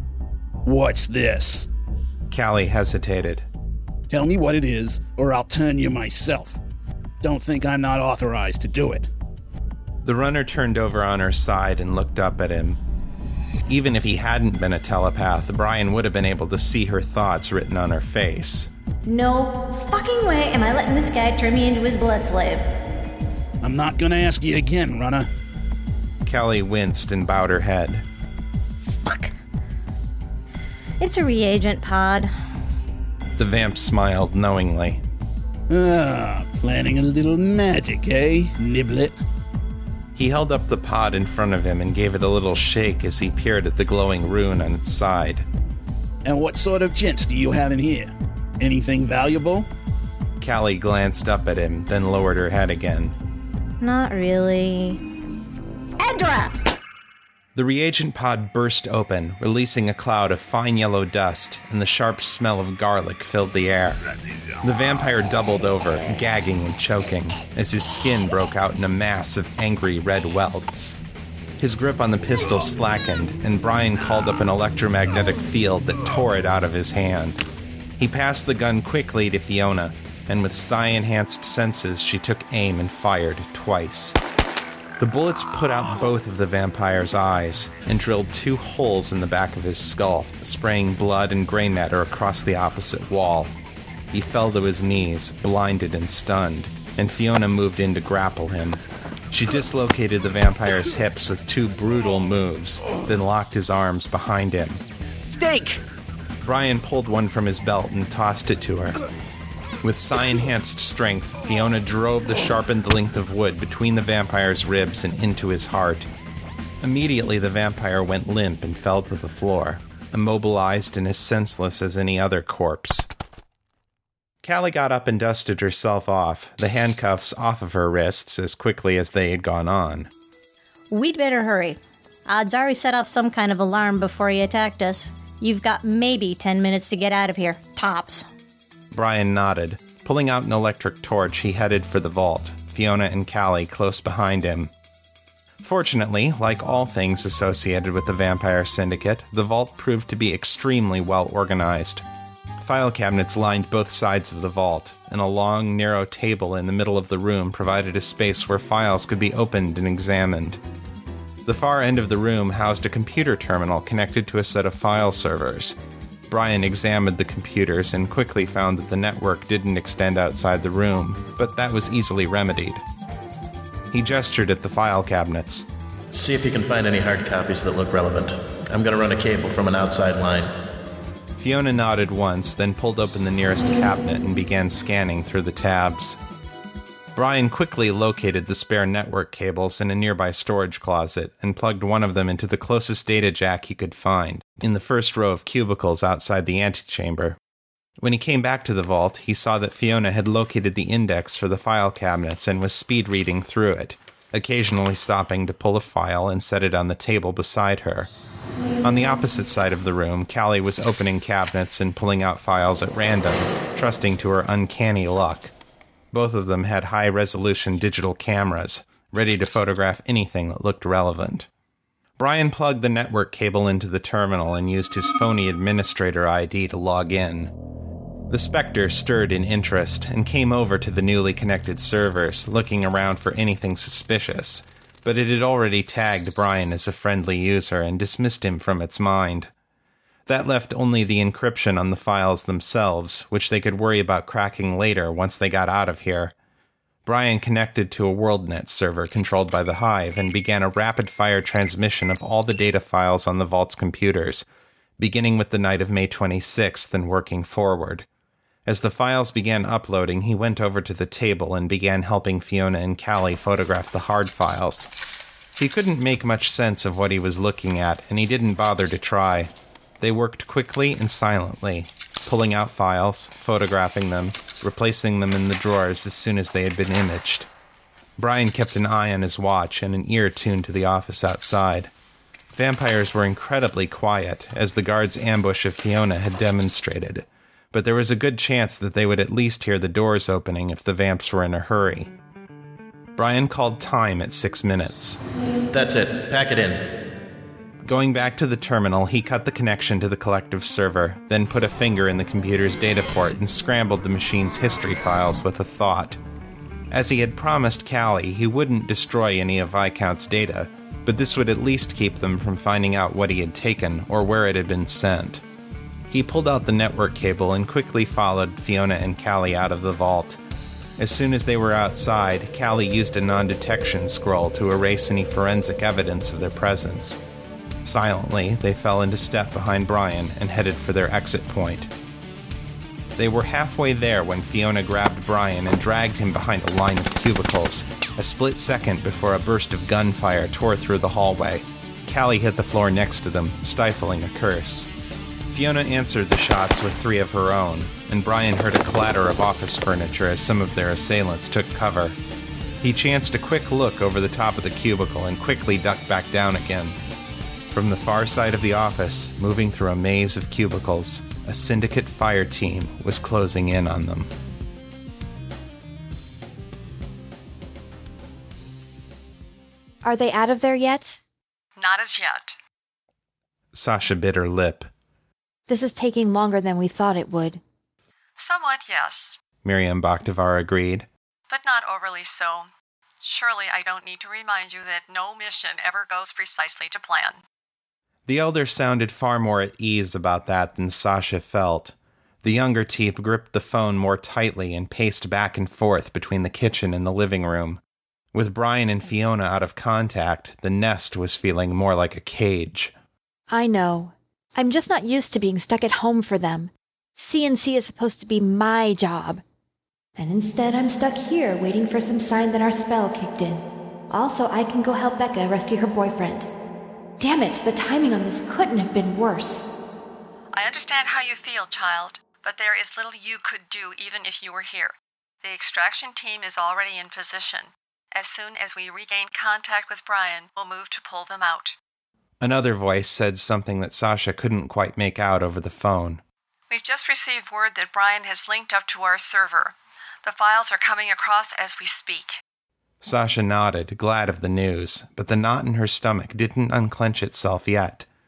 What's this? Callie hesitated. Tell me what it is, or I'll turn you myself. Don't think I'm not authorized to do it. The runner turned over on her side and looked up at him. Even if he hadn't been a telepath, Brian would have been able to see her thoughts written on her face. No fucking way am I letting this guy turn me into his blood slave. I'm not gonna ask you again, runner. Callie winced and bowed her head. Fuck. It's a reagent pod. The vamp smiled knowingly. Ah, planning a little magic, eh, Niblet? He held up the pod in front of him and gave it a little shake as he peered at the glowing rune on its side. And what sort of gents do you have in here? Anything valuable? Callie glanced up at him, then lowered her head again. Not really. Edra! The reagent pod burst open, releasing a cloud of fine yellow dust, and the sharp smell of garlic filled the air. The vampire doubled over, gagging and choking, as his skin broke out in a mass of angry red welts. His grip on the pistol slackened, and Brian called up an electromagnetic field that tore it out of his hand. He passed the gun quickly to Fiona, and with psi enhanced senses, she took aim and fired twice. The bullets put out both of the vampire's eyes and drilled two holes in the back of his skull, spraying blood and gray matter across the opposite wall. He fell to his knees, blinded and stunned, and Fiona moved in to grapple him. She dislocated the vampire's hips with two brutal moves, then locked his arms behind him. Stake! Brian pulled one from his belt and tossed it to her. With psi enhanced strength, Fiona drove the sharpened length of wood between the vampire's ribs and into his heart. Immediately, the vampire went limp and fell to the floor, immobilized and as senseless as any other corpse. Callie got up and dusted herself off, the handcuffs off of her wrists as quickly as they had gone on. We'd better hurry. Are he set off some kind of alarm before he attacked us. You've got maybe 10 minutes to get out of here. Tops. Brian nodded. Pulling out an electric torch, he headed for the vault, Fiona and Callie close behind him. Fortunately, like all things associated with the Vampire Syndicate, the vault proved to be extremely well organized. File cabinets lined both sides of the vault, and a long, narrow table in the middle of the room provided a space where files could be opened and examined. The far end of the room housed a computer terminal connected to a set of file servers. Brian examined the computers and quickly found that the network didn't extend outside the room, but that was easily remedied. He gestured at the file cabinets. See if you can find any hard copies that look relevant. I'm gonna run a cable from an outside line. Fiona nodded once, then pulled open the nearest cabinet and began scanning through the tabs. Brian quickly located the spare network cables in a nearby storage closet and plugged one of them into the closest data jack he could find, in the first row of cubicles outside the antechamber. When he came back to the vault, he saw that Fiona had located the index for the file cabinets and was speed reading through it, occasionally stopping to pull a file and set it on the table beside her. On the opposite side of the room, Callie was opening cabinets and pulling out files at random, trusting to her uncanny luck. Both of them had high resolution digital cameras, ready to photograph anything that looked relevant. Brian plugged the network cable into the terminal and used his phony administrator ID to log in. The Spectre stirred in interest and came over to the newly connected servers, looking around for anything suspicious, but it had already tagged Brian as a friendly user and dismissed him from its mind. That left only the encryption on the files themselves, which they could worry about cracking later once they got out of here. Brian connected to a WorldNet server controlled by the Hive and began a rapid fire transmission of all the data files on the Vault's computers, beginning with the night of May 26th and working forward. As the files began uploading, he went over to the table and began helping Fiona and Callie photograph the hard files. He couldn't make much sense of what he was looking at, and he didn't bother to try. They worked quickly and silently, pulling out files, photographing them, replacing them in the drawers as soon as they had been imaged. Brian kept an eye on his watch and an ear tuned to the office outside. Vampires were incredibly quiet, as the guard's ambush of Fiona had demonstrated but there was a good chance that they would at least hear the doors opening if the vamps were in a hurry. Brian called time at six minutes. That's it. Pack it in. Going back to the terminal, he cut the connection to the collective server, then put a finger in the computer's data port and scrambled the machine's history files with a thought. As he had promised Callie, he wouldn't destroy any of Viscount's data, but this would at least keep them from finding out what he had taken or where it had been sent. He pulled out the network cable and quickly followed Fiona and Callie out of the vault. As soon as they were outside, Callie used a non detection scroll to erase any forensic evidence of their presence. Silently, they fell into step behind Brian and headed for their exit point. They were halfway there when Fiona grabbed Brian and dragged him behind a line of cubicles, a split second before a burst of gunfire tore through the hallway. Callie hit the floor next to them, stifling a curse. Fiona answered the shots with three of her own, and Brian heard a clatter of office furniture as some of their assailants took cover. He chanced a quick look over the top of the cubicle and quickly ducked back down again. From the far side of the office, moving through a maze of cubicles, a syndicate fire team was closing in on them. Are they out of there yet? Not as yet. Sasha bit her lip. This is taking longer than we thought it would. Somewhat, yes. Miriam Bakhtavar agreed. But not overly so. Surely I don't need to remind you that no mission ever goes precisely to plan. The elder sounded far more at ease about that than Sasha felt. The younger Teep gripped the phone more tightly and paced back and forth between the kitchen and the living room. With Brian and Fiona out of contact, the nest was feeling more like a cage. I know. I'm just not used to being stuck at home for them. CNC is supposed to be my job. And instead, I'm stuck here waiting for some sign that our spell kicked in. Also, I can go help Becca rescue her boyfriend. Damn it, the timing on this couldn't have been worse. I understand how you feel, child, but there is little you could do even if you were here. The extraction team is already in position. As soon as we regain contact with Brian, we'll move to pull them out. Another voice said something that Sasha couldn't quite make out over the phone. We've just received word that Brian has linked up to our server. The files are coming across as we speak. Sasha nodded, glad of the news, but the knot in her stomach didn't unclench itself yet.